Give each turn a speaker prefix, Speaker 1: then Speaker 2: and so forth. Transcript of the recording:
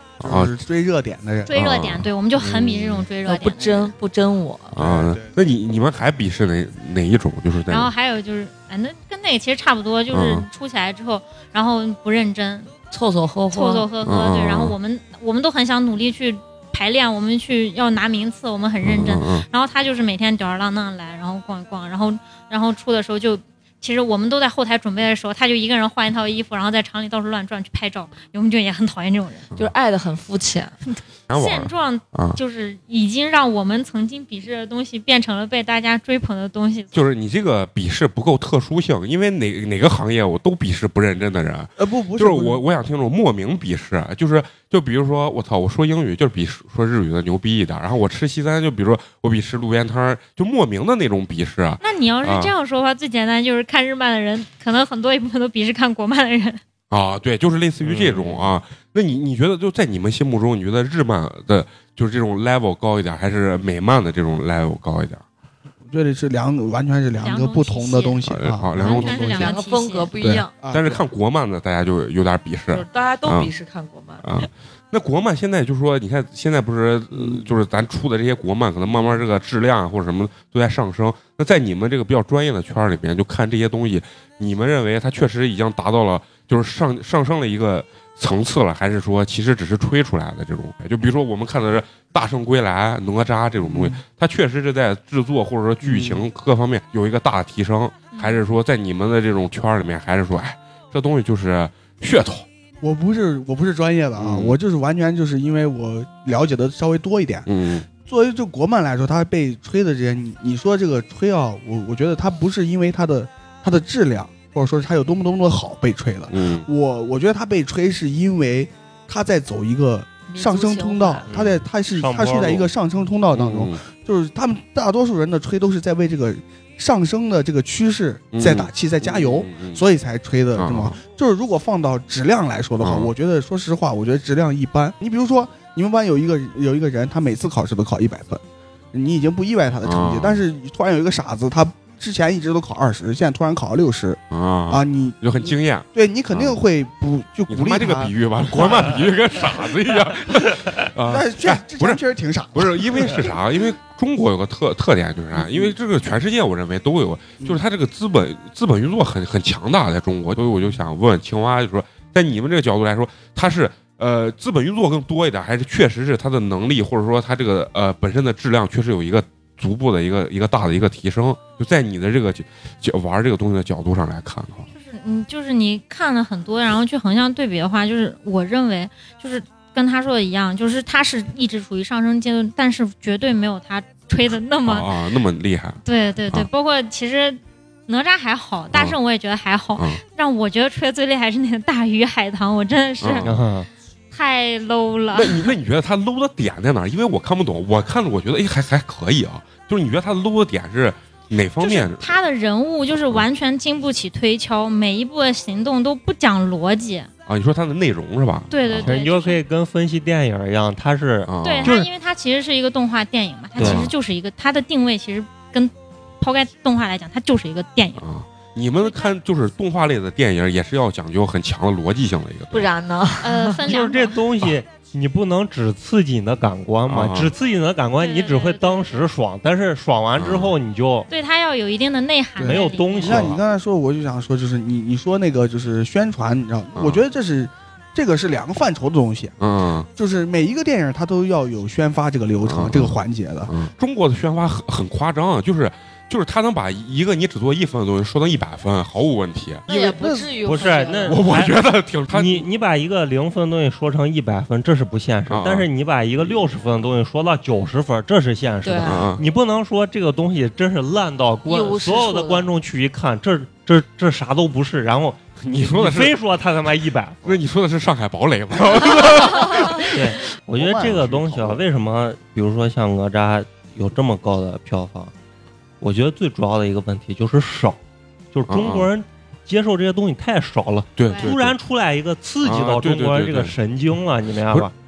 Speaker 1: 啊
Speaker 2: 就是追热点的人。
Speaker 3: 追热点，
Speaker 1: 啊
Speaker 3: 对我们就很鄙视这种追热
Speaker 4: 呃
Speaker 3: 点的人。
Speaker 4: 不真不真我，
Speaker 1: 啊
Speaker 2: 对对，
Speaker 1: 那你你们还鄙视哪哪一种？就是在
Speaker 3: 然后还有就是，哎，那跟那个其实差不多，就是
Speaker 1: 嗯
Speaker 3: 出起来之后，然后不认真，
Speaker 4: 凑凑合合，
Speaker 3: 凑凑合合，对。
Speaker 1: 嗯
Speaker 3: 然后我们我们都很想努力去排练，我们去要拿名次，我们很认真。
Speaker 1: 嗯嗯嗯
Speaker 3: 然后他就是每天吊儿郎当来，然后逛一逛，然后然后出的时候就，其实我们都在后台准备的时候，他就一个人换一套衣服，然后在厂里到处乱转去拍照，我们就也很讨厌这种人。
Speaker 4: 就是爱的很肤浅，
Speaker 1: 难玩
Speaker 3: 现
Speaker 1: 儿
Speaker 3: 状
Speaker 1: 啊。
Speaker 3: 就是已经让我们曾经鄙视的东西变成了被大家追捧的东西，
Speaker 1: 就是你这个鄙视不够特殊性，因为哪哪个行业我都鄙视不认真的人，
Speaker 2: 呃，不不，
Speaker 1: 就是是我我想听种莫名鄙视，就是就比如说我操，我说英语就是比说日语的牛逼一点，然后我吃西餐就比如说我鄙视路边摊儿，就莫名的那种鄙视啊
Speaker 3: 那你要是这样说的话，最简单就是看日漫的人，可能很多一部分都鄙视看国漫的人。
Speaker 1: 啊，对，就是类似于这种啊。那你你觉得就在你们心目中，你觉得日漫的就是这种 level 高一点，还是美漫的这种 level 高一点？
Speaker 2: 这是两完全是两
Speaker 3: 两
Speaker 2: 个
Speaker 3: 种
Speaker 2: 不同的
Speaker 3: 体系
Speaker 2: 东西
Speaker 1: 啊
Speaker 2: 啊，
Speaker 1: 两
Speaker 3: 完
Speaker 1: 种
Speaker 2: 个
Speaker 1: 东
Speaker 3: 全是
Speaker 1: 西
Speaker 3: 两
Speaker 4: 两
Speaker 3: 个
Speaker 4: 个
Speaker 3: 体
Speaker 4: 风
Speaker 3: 系
Speaker 4: 格不一样，
Speaker 2: 啊
Speaker 1: 但是
Speaker 2: 对
Speaker 1: 看国漫的，大家就有点鄙视
Speaker 4: 就是大家都
Speaker 1: 啊
Speaker 4: 鄙视看国漫。
Speaker 1: 啊。那国漫现在就说，你看现在不是、呃就是咱出的这些国漫，可能慢慢这个质量啊或者什么都在上升。那在你们这个比较专业的圈儿里边，就看这些东西，你们认为它确实已经达到了，就是上上升了一个层次了，还是说其实只是吹出来的这种？就比如说我们看的是《大圣归来》《哪吒》这种
Speaker 2: 嗯
Speaker 1: 东西，它确实是在制作或者说剧情各方面有一个大的提升，还是说在你们的这种圈儿里面，还是说，哎，这东西就是噱头？
Speaker 2: 我不是我不是专业的啊，
Speaker 1: 嗯
Speaker 2: 我就是完全就是因为我了解的稍微多一点。
Speaker 1: 嗯
Speaker 2: 作为就国漫来说，它被吹的这些，你你说这个吹啊，我我觉得它不是因为它的它的质量，或者说是它有多么多么的好被吹的。
Speaker 1: 嗯
Speaker 2: 我我觉得它被吹是因为它在走一个
Speaker 4: 民
Speaker 2: 上
Speaker 4: 族
Speaker 2: 升
Speaker 4: 情
Speaker 2: 通道
Speaker 4: 怀，
Speaker 2: 它在它是
Speaker 5: 上
Speaker 2: 它是
Speaker 5: 坡
Speaker 2: 在一
Speaker 5: 路
Speaker 2: 个上升通道当中，
Speaker 1: 嗯
Speaker 2: 就是他们大多数人的吹都是在为这个上升的这个趋势在打气，在加油。，
Speaker 1: 嗯嗯嗯嗯
Speaker 2: 所以才吹的这么好
Speaker 1: 啊。
Speaker 2: 就是如果放到质量来说的话，
Speaker 1: 啊
Speaker 2: 我觉得说实话，我觉得质量一般。你比如说，你们班有一个有一个人，他每次考试都考一百分，你已经不意外他的成绩
Speaker 1: 啊。
Speaker 2: 但是突然有一个傻子，他之前一直都考二十，现在突然考了六十
Speaker 1: 啊，
Speaker 2: 啊，你
Speaker 1: 就很惊艳。
Speaker 2: 对你肯定会不就
Speaker 1: 啊你
Speaker 2: 鼓
Speaker 1: 他
Speaker 2: 励
Speaker 1: 妈
Speaker 2: 他。
Speaker 1: 这个比喻吧，国漫比喻跟傻子一 样啊！
Speaker 2: 但是确
Speaker 1: 哎
Speaker 2: 之
Speaker 1: 不是
Speaker 2: 前确实挺傻，
Speaker 1: 不是因为是啥？因为中国有个特特点就是啥？因为这个全世界我认为都有，就是它这个资本资本运作很很强大，在中国，所以我就想问青蛙，就说在你们这个角度来说，它是呃资本运作更多一点，还是确实是它的能力或者说它这个呃本身的质量确实有一个逐步的一个一个大的一个提升？就在你的这个角角玩这个东西的角度上来看的话，
Speaker 3: 就是嗯，就是你看了很多，然后去横向对比的话，就是我认为就是跟他说的一样，就是他是一直处于上升阶段，但是绝对没有他吹的那么、
Speaker 1: 啊啊那么厉害
Speaker 3: 对对对，
Speaker 1: 啊
Speaker 3: 包括其实。哪吒还好，大圣我也觉得还好，
Speaker 1: 啊！
Speaker 3: 让我觉得吹的最厉害是那个大鱼海棠，我真的是
Speaker 5: 嗯
Speaker 1: 啊
Speaker 3: 太 low 了
Speaker 1: 那。你那你觉得他 low 的点在哪儿？因为我看不懂，我看着我觉得哎还还可以啊，就是你觉得他 low 的点是哪方面
Speaker 3: 就是？他的人物就是完全经不起推敲，每一步的行动都不讲逻辑。
Speaker 1: 啊，你说它的内容是吧？
Speaker 3: 对对
Speaker 1: 啊
Speaker 5: 其实你就可以跟分析电影一样，它是
Speaker 1: 啊，
Speaker 3: 对
Speaker 5: 就
Speaker 3: 它，
Speaker 5: 是
Speaker 3: 因为它其实是一个动画电影嘛，它
Speaker 5: 对
Speaker 3: 其实就是一个它的定位，其实跟抛开动画来讲，它就是一个电影。
Speaker 1: 啊，你们看就是动画类的电影也是要讲究很强的逻辑性的一个，
Speaker 4: 不然呢？
Speaker 3: 呃，分
Speaker 5: 就
Speaker 3: 两
Speaker 5: 是这
Speaker 3: 种。
Speaker 5: 东西，你不能只刺激你的感官嘛，
Speaker 1: 啊
Speaker 5: 只刺激你的感官，
Speaker 3: 对
Speaker 5: 你只会
Speaker 3: 对对
Speaker 5: 当时爽，但是爽完之后你就
Speaker 3: 对它要有一定的内涵，
Speaker 5: 没有东西
Speaker 2: 像
Speaker 5: 了
Speaker 2: 你刚才说，我就想说，就是你你说那个就是宣传，你知道，
Speaker 1: 啊
Speaker 2: 我觉得这是这个是两个范畴的东西，
Speaker 1: 嗯
Speaker 2: 就是每一个电影它都要有宣发这个流程、
Speaker 1: 嗯
Speaker 2: 这个环节的。
Speaker 1: 嗯，中国的宣发很很夸张啊，就是就是他能把一个你只做一分的东西说成一百分，毫无问题。
Speaker 4: 那也不至于，
Speaker 5: 不
Speaker 4: 我
Speaker 5: 是
Speaker 4: 觉得
Speaker 5: 那
Speaker 1: 我我觉得挺他
Speaker 5: 你你把一个零分的东西说成一百分，这是不现实
Speaker 1: 啊啊；
Speaker 5: 但是你把一个六十分的东西说到九十分，这是现实
Speaker 4: 对
Speaker 5: 的。
Speaker 1: 啊
Speaker 5: 你不能说这个东西真是烂到
Speaker 4: 一
Speaker 5: 观
Speaker 4: 无是处
Speaker 5: 所有的观众去一看，这这这啥都不是，然后
Speaker 1: 你说的是
Speaker 5: 非说他他妈一百，
Speaker 1: 那你说的是上海堡垒吗？
Speaker 5: 我觉得这个东西啊，为什么比如说像哪吒有这么高的票房？我觉得最主要的一个问题就是少，就是中国人接受这些东西太少了。
Speaker 1: 对，
Speaker 3: 对
Speaker 1: 嗯对
Speaker 5: 突然出来一个刺激
Speaker 1: 啊
Speaker 5: 到
Speaker 1: 对
Speaker 5: 中国人
Speaker 1: 对对
Speaker 5: 这
Speaker 1: 对
Speaker 5: 个神经了，你明白
Speaker 1: 不是
Speaker 5: 吧？